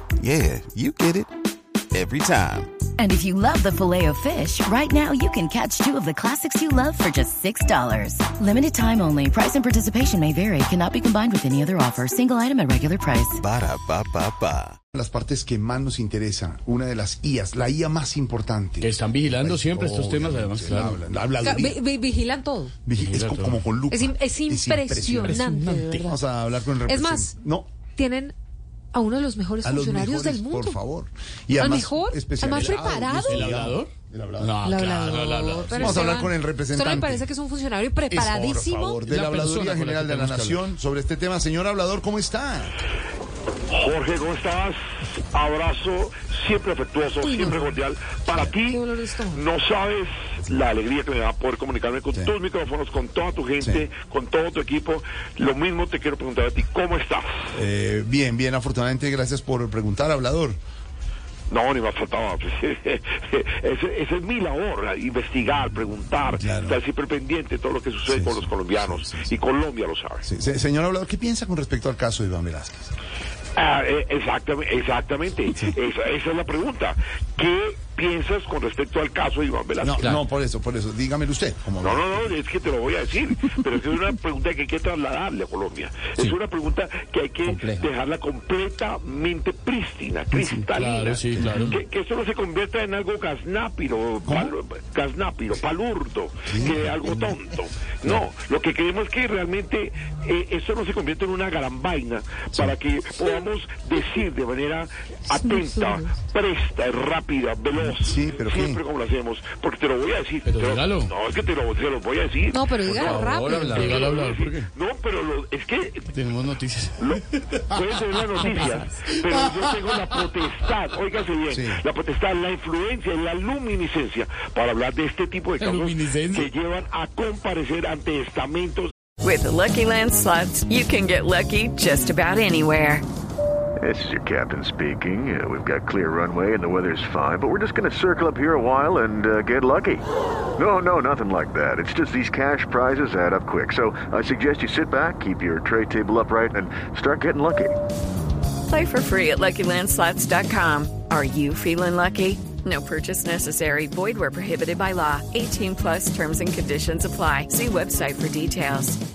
Yeah, you get it. Every time. And if you love the filet of fish, right now you can catch two of the classics you love for just $6. Limited time only. Price and participation may vary. Cannot be combined with any other offer. Single item at regular price. Ba-da-ba-ba-ba. las partes que más nos interesa, una de las IAs, la IA más importante. Que están vigilando siempre estos temas, además, Obviamente, claro. La, habla- la Ca- habladuría. vi- vi- vigilan todo. Vigi- es vigila como, todo. como con lupa. Es, im- es impresionante, de impresionante. verdad. Vamos a hablar con el Es represent- más, No, Tienen a uno de los mejores a los funcionarios mejores, del mundo. por favor. Y ¿Al además, mejor? ¿Al más especializado, preparado? ¿El investigado. hablador? El hablador. No, El claro, hablador, el hablador. pero Vamos a hablar Esteban, con el representante. Solo me parece que es un funcionario Es, preparadísimo. Por favor, de la, La persona con Habladuría la General que de la tenemos que Nación sobre este tema. Señor hablador, ¿cómo está? Jorge, ¿cómo estás? Abrazo siempre afectuoso, Uy, no. siempre cordial. Para ti, Qué dolor de estómago. no sabes la alegría que me da poder comunicarme con tus micrófonos, con toda tu gente, con todo tu equipo. Lo mismo te quiero preguntar a ti, ¿cómo estás? Eh, bien, bien, afortunadamente, gracias por preguntar, hablador. No, ni me faltaba. pues, ese- Esa es mi labor, investigar, preguntar, Claro. estar siempre pendiente de todo lo que sucede Sí, con sí, los colombianos. sí, sí, sí. Y Colombia lo sabe. Sí, se- señor hablador, ¿qué piensa con respecto al caso de Iván Velázquez? Ah, eh, exactamente, exactamente. Esa, esa es la pregunta. ¿Qué piensas con respecto al caso de Iván Velázquez? No, Claro. no, por eso, por eso. Dígamelo usted. Como No, no, no, es que te lo voy a decir, pero es que es una pregunta que hay que trasladarle a Colombia. Sí. Es una pregunta que hay que Compleja. dejarla completamente prístina, cristalina. claro, sí, claro. Que, que esto no se convierta en algo gaznápiro, pal- gaznápiro, palurdo, que algo tonto. No, lo que queremos es que realmente eh, esto no se convierta en una garambaina para que podamos decir de manera atenta, presta, rápida, veloz, Sí, pero ¿qué? siempre como lo hacemos, porque te lo voy a decir. Pero te lo- dígalo. no, es que te lo, se lo voy a decir. No, pero Por dígalo favor. rápido. Ahora hablar, Es que dígalo lo voy a hablar, ¿por decir. qué? No, pero lo- es que Tenemos noticias. lo- puede ser la noticia, pero yo tengo la potestad, óigase bien, Sí. la potestad, la influencia, la luminiscencia para hablar de este tipo de La casos luminiscencia. que llevan a comparecer ante estamentos With the Lucky Land slots, you can get lucky just about anywhere. This is your captain speaking. Uh, we've got clear runway and the weather's fine, but we're just going to circle up here a while and uh, get lucky. No, no, nothing like that. It's just these cash prizes add up quick. So I suggest you sit back, keep your tray table upright, and start getting lucky. Play for free at LuckyLandSlots.com. Are you feeling lucky? No purchase necessary. Void where prohibited by law. 18 plus terms and conditions apply. See website for details.